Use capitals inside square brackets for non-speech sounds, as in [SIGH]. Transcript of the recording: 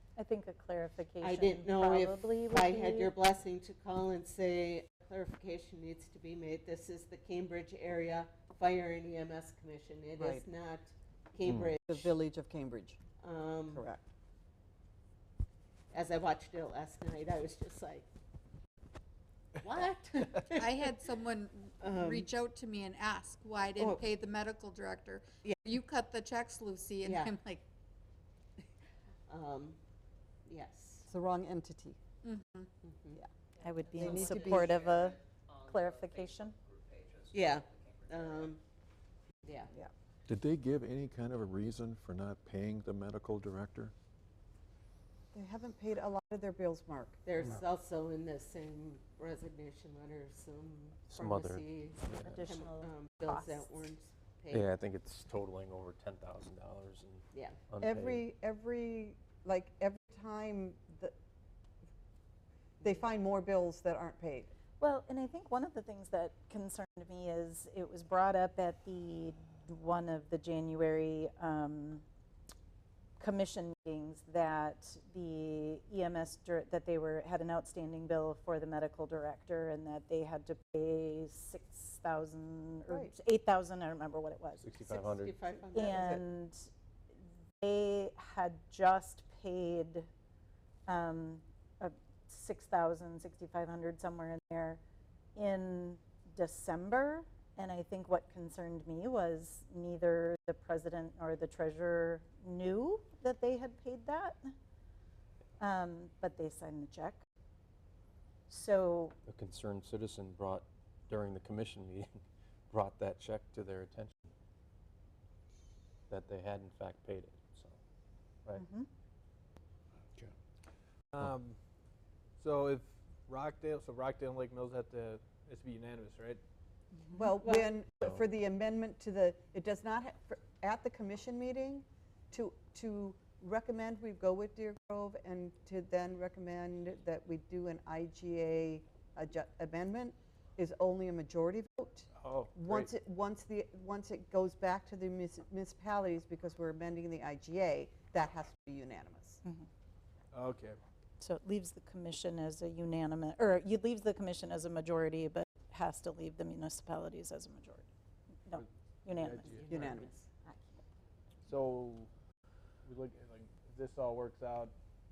I think a clarification I didn't know probably if would I had be- your blessing to call and say clarification needs to be made. This is the Cambridge area Fire and EMS Commission. It is Right. not Cambridge. The village of Cambridge, Um, correct. As I watched it last night, I was just like, what? I had someone [LAUGHS] reach out to me and ask why I Um, Oh. didn't pay the medical director. You cut the checks, Lucy, and Yeah. I'm like, Um, yes. It's the wrong entity. mm-hmm. I would be They in need to be- support of a clarification. Yeah. Um, yeah. Did they give any kind of a reason for not paying the medical director? They haven't paid a lot of their bills, Mark. There's also in the same resignation letter some, Some other- pharmacy Additional um, bills costs. that weren't paid. Yeah, I think it's totaling over $10,000 in yeah. unpaid. Every, every, like, every time the, they find more bills that aren't paid. Well, and I think one of the things that concerned me is it was brought up at the one of the January um, commission meetings that the EMS dir- that they were had an outstanding bill for the medical director and that they had to pay six thousand or Right. eight thousand. I don't remember what it was. 6,500. 6,500. and they had just paid um, a 6,000, 6,500, somewhere in there in December. And I think what concerned me was neither the president or the treasurer knew that they had paid that, um, but they signed the check. So A concerned citizen brought, during the commission [LAUGHS] meeting, brought that check to their attention, that they had in fact paid it, so, right? Um, so if Rockdale, so Rockdale and Lake Mills have to, it has to be unanimous, right? Well, when, for the amendment to the, it does not, ha- for- at the commission meeting, to, to recommend we go with Deer Grove and to then recommend that we do an IGA adju- amendment is only a majority vote. Oh, Once great. it, once the, once it goes back to the munis- municipalities, because we're amending the IGA, that has to be unanimous. Okay. So it leaves the commission as a unanimous, or you leaves the commission as a majority, but has to leave the municipalities as a majority. No, unanimous. Mm-hmm. Unanimous. So we look at, like if this all works out,